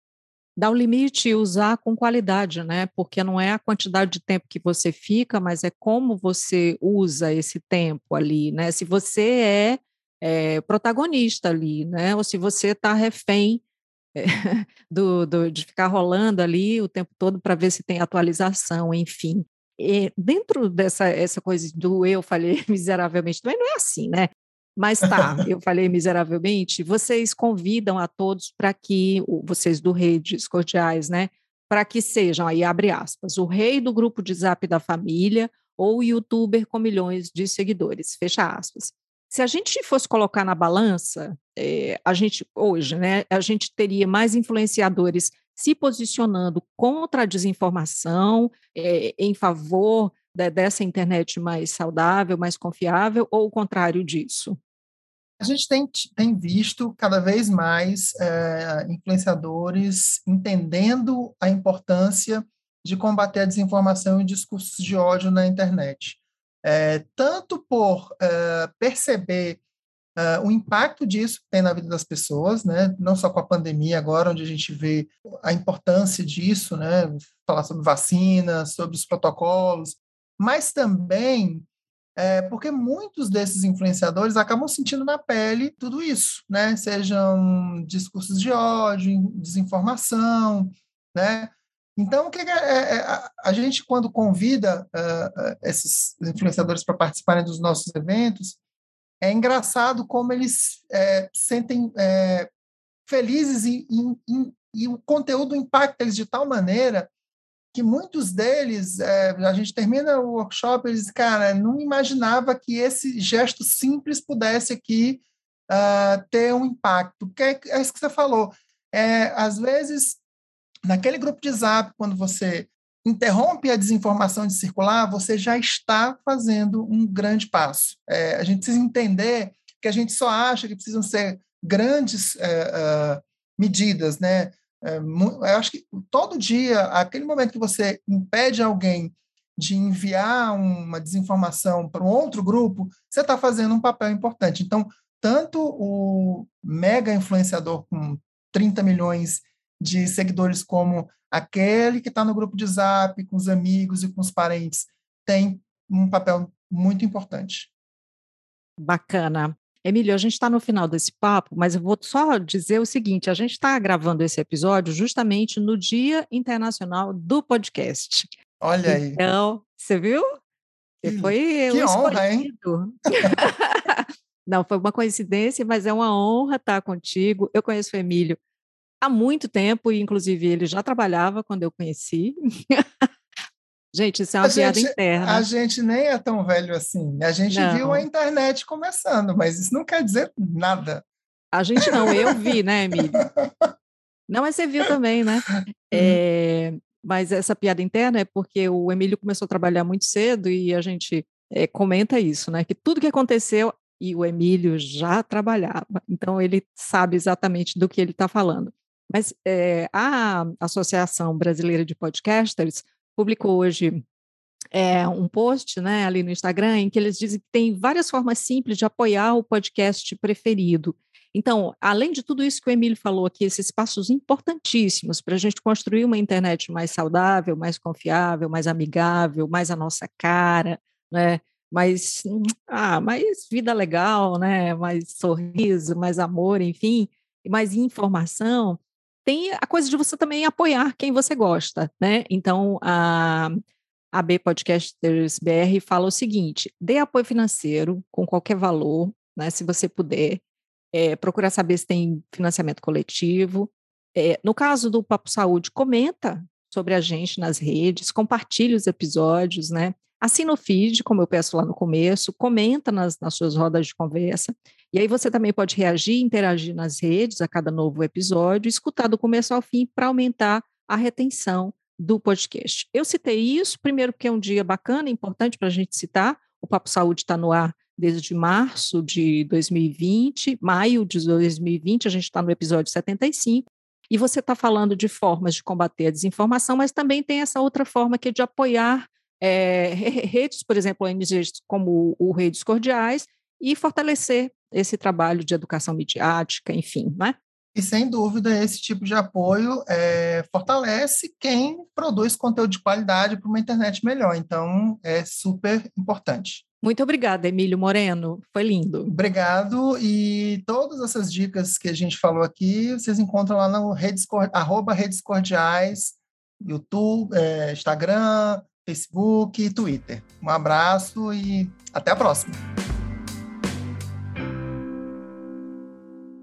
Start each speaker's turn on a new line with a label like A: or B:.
A: dar o limite e usar com qualidade, né? Porque não é a quantidade de tempo que você fica, mas é como você usa esse tempo ali, né? Se você é, é protagonista ali, né? Ou se você está refém é, do, do, de ficar rolando ali o tempo todo para ver se tem atualização, enfim. E dentro dessa essa coisa do eu falei miseravelmente, também não é assim, né? Mas tá, eu falei miseravelmente. Vocês convidam a todos para que, vocês do Redes Cordiais, né? Para que sejam, aí abre aspas, o rei do grupo de zap da família ou youtuber com milhões de seguidores, fecha aspas. Se a gente fosse colocar na balança, é, a gente, hoje, né, a gente teria mais influenciadores se posicionando contra a desinformação, é, em favor de, dessa internet mais saudável, mais confiável, ou o contrário disso?
B: A gente tem, tem visto cada vez mais é, influenciadores entendendo a importância de combater a desinformação e discursos de ódio na internet. É, tanto por perceber é, o impacto disso tem na vida das pessoas, né? não só com a pandemia agora, onde a gente vê a importância disso, né? falar sobre vacina, sobre os protocolos, mas também é, porque muitos desses influenciadores acabam sentindo na pele tudo isso, né? Sejam discursos de ódio, desinformação, né? Então, o que é, é, é a gente, quando convida uh, esses influenciadores para participarem dos nossos eventos, é engraçado como eles é, sentem é, felizes e, e, e, o conteúdo impacta eles de tal maneira que muitos deles, é, a gente termina o workshop, eles, cara, não imaginava que esse gesto simples pudesse aqui uh, ter um impacto. Porque é, é, isso que você falou. É, às vezes, naquele grupo de zap, quando você interrompe a desinformação de circular, você já está fazendo um grande passo. É, a gente precisa entender que a gente só acha que precisam ser grandes uh, medidas, né? É, eu acho que todo dia, aquele momento que você impede alguém de enviar uma desinformação para um outro grupo, você está fazendo um papel importante. Então, tanto o mega influenciador com 30 milhões de seguidores, como aquele que está no grupo de zap, com os amigos e com os parentes, tem um papel muito importante.
A: Bacana. Emílio, a gente está no final desse papo, mas eu vou só dizer o seguinte: a gente está gravando esse episódio justamente no Dia Internacional do Podcast.
B: Olha aí.
A: Então, você viu?
B: Você foi que honra, hein?
A: Não, foi uma coincidência, mas é uma honra estar contigo. Eu conheço o Emílio há muito tempo, e inclusive ele já trabalhava quando eu conheci. Gente, isso é uma a piada gente, interna.
B: A gente nem é tão velho assim. A gente não. viu a internet começando, mas isso não quer dizer nada.
A: A gente não, eu vi, né, Emílio? Não, mas você viu também, né? É, mas essa piada interna é porque o Emílio começou a trabalhar muito cedo e a gente é, comenta isso, né? Que tudo que aconteceu e o Emílio já trabalhava, então ele sabe exatamente do que ele está falando. Mas é, a Associação Brasileira de Podcasters publicou hoje é, um post né, ali no Instagram em que eles dizem que tem várias formas simples de apoiar o podcast preferido. Então, além de tudo isso que o Emílio falou aqui, esses passos importantíssimos para a gente construir uma internet mais saudável, mais confiável, mais amigável, mais a nossa cara, né? mais, ah, mais vida legal, né? mais sorriso, mais amor, enfim, mais informação tem a coisa de você também apoiar quem você gosta, né? Então, a, a B Podcasters BR fala o seguinte: dê apoio financeiro com qualquer valor, né? Se você puder, é, procurar saber se tem financiamento coletivo. É, no caso do Papo Saúde, comenta sobre a gente nas redes, compartilhe os episódios, né? Assina o feed, como eu peço lá no começo, comenta nas, nas suas rodas de conversa. E aí você também pode reagir, interagir nas redes a cada novo episódio, escutar do começo ao fim para aumentar a retenção do podcast. Eu citei isso, primeiro porque é um dia bacana, importante para a gente citar. O Papo Saúde está no ar desde março de 2020, maio de 2020, a gente está no episódio 75. E você está falando de formas de combater a desinformação, mas também tem essa outra forma que é de apoiar é, redes, por exemplo, ONGs como o Redes Cordiais, e fortalecer esse trabalho de educação midiática, enfim, né?
B: E sem dúvida, esse tipo de apoio é, fortalece quem produz conteúdo de qualidade para uma internet melhor. Então, é super importante.
A: Muito obrigada, Emílio Moreno. Foi lindo.
B: Obrigado. E todas essas dicas que a gente falou aqui, vocês encontram lá no redes, arroba Redes Cordiais, YouTube, é, Instagram, Facebook e Twitter. Um abraço e até a próxima.